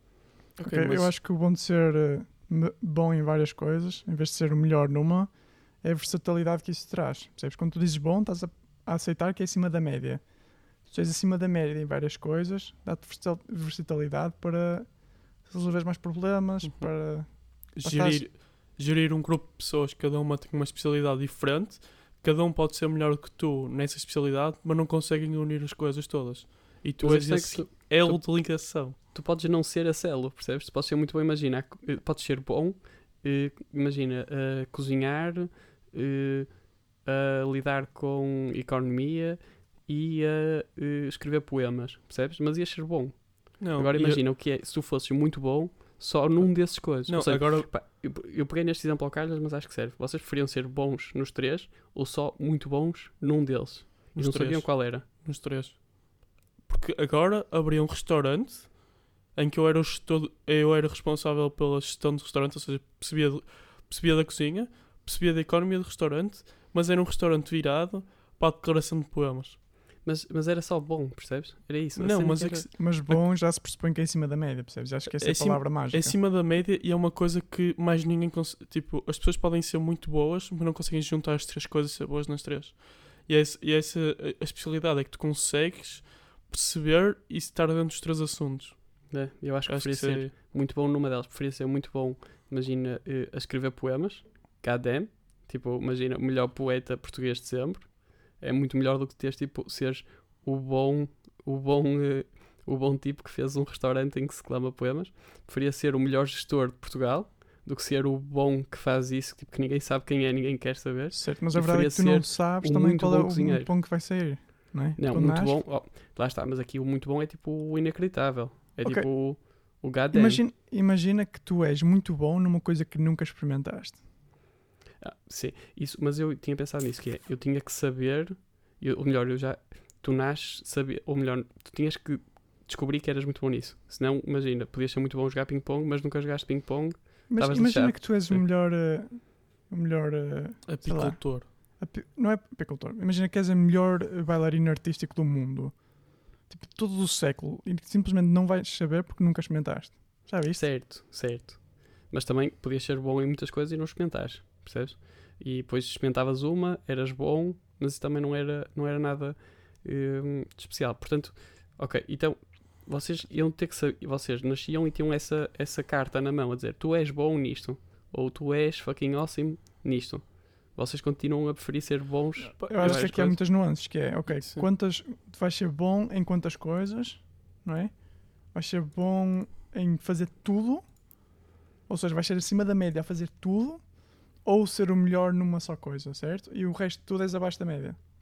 Ok, mas- Eu acho que o bom de ser me- bom em várias coisas, em vez de ser o melhor numa, é a versatilidade que isso traz. Percebes? Quando tu dizes bom, estás a, a aceitar que é acima da média. Se és acima da média em várias coisas, dá-te versa- versatilidade para resolver mais problemas, Uhum. para. gerir, gerir um grupo de pessoas, cada uma tem uma especialidade diferente, cada um pode ser melhor que tu nessa especialidade, mas não conseguem unir as coisas todas. E tu Mas és é esse tu- elo de ligação. tu podes não ser a celo, percebes? Tu podes ser muito bom, imagina, eh, podes ser bom, eh, imagina, a cozinhar, eh, a lidar com economia e a escrever poemas, percebes? Mas ias ser bom. Não, Agora e eu- imagina o que é, se tu fosses muito bom só num desses coisas. Não, seja, agora pá, eu, eu peguei neste exemplo ao calhas, mas acho que serve. Vocês preferiam ser bons nos três ou só muito bons num deles? E nos não três, sabiam qual era. nos três. Porque agora abri um restaurante em que eu era, o gestor, eu era responsável pela gestão do restaurante, ou seja, percebia, percebia da cozinha, percebia da economia do restaurante, mas era um restaurante virado para a declaração de poemas. Mas, mas era só bom, percebes? Era isso. Não, mas que é que era- se- Mas bom já se pressupõe que é acima da média, percebes? Acho que essa é, É a acima- palavra mágica. É acima da média e é uma coisa que mais ninguém consegue. Tipo, as pessoas podem ser muito boas, mas não conseguem juntar as três coisas e ser boas nas três. E, esse, e essa a- especialidade é que tu consegues perceber e estar dentro dos três assuntos. É, eu acho que Acho que preferia ser seria- muito bom numa delas. Preferia ser muito bom, imagina, eh, a escrever poemas. Damn. Tipo, imagina, o melhor poeta português de sempre. É muito melhor do que teres, tipo, seres o bom, o bom, eh, o bom tipo que fez um restaurante em que se clama poemas. Preferia ser o melhor gestor de Portugal do que ser o bom que faz isso, tipo, que ninguém sabe quem é, ninguém quer saber. Certo, mas a verdade é que tu não sabes também qual é bom o cozinheiro. pão que vai sair. Não é? Não, Quando muito nasce, bom. ó, lá está, mas aqui o muito bom é tipo o inacreditável. É Ok. tipo o, o. Imagina, imagina que tu és muito bom numa coisa que nunca experimentaste. Ah, sim, isso, mas eu tinha pensado nisso, que é, eu tinha que saber, eu- ou melhor, eu já, tu nasces, saber, ou melhor, tu tinhas que descobrir que eras muito bom nisso. Senão, imagina, podias ser muito bom a jogar ping-pong, mas nunca jogaste ping-pong. Mas imagina lixado. que tu és o melhor, eh, o melhor eh, Apicultor. api- não é apicultor. Imagina que és o melhor eh, bailarino artístico do mundo. Tipo, todo o século. E que simplesmente não vais saber porque nunca experimentaste. Já viste? Certo, certo. Mas também podias ser bom em muitas coisas e não experimentares, percebes? E depois experimentavas uma, eras bom, mas também não era, não era nada hum, especial. Portanto, ok, então vocês iam ter que saber, vocês nasciam e tinham essa, essa carta na mão a dizer tu és bom nisto, ou tu és fucking awesome nisto. Vocês continuam a preferir ser bons. Eu acho que aqui há muitas nuances, que é, ok, Sim. quantas, tu vais ser bom em quantas coisas, não é? Vais ser bom em fazer tudo, ou seja, vais ser acima da média a fazer tudo, ou ser o melhor numa só coisa, certo? E o resto de tudo és abaixo da média.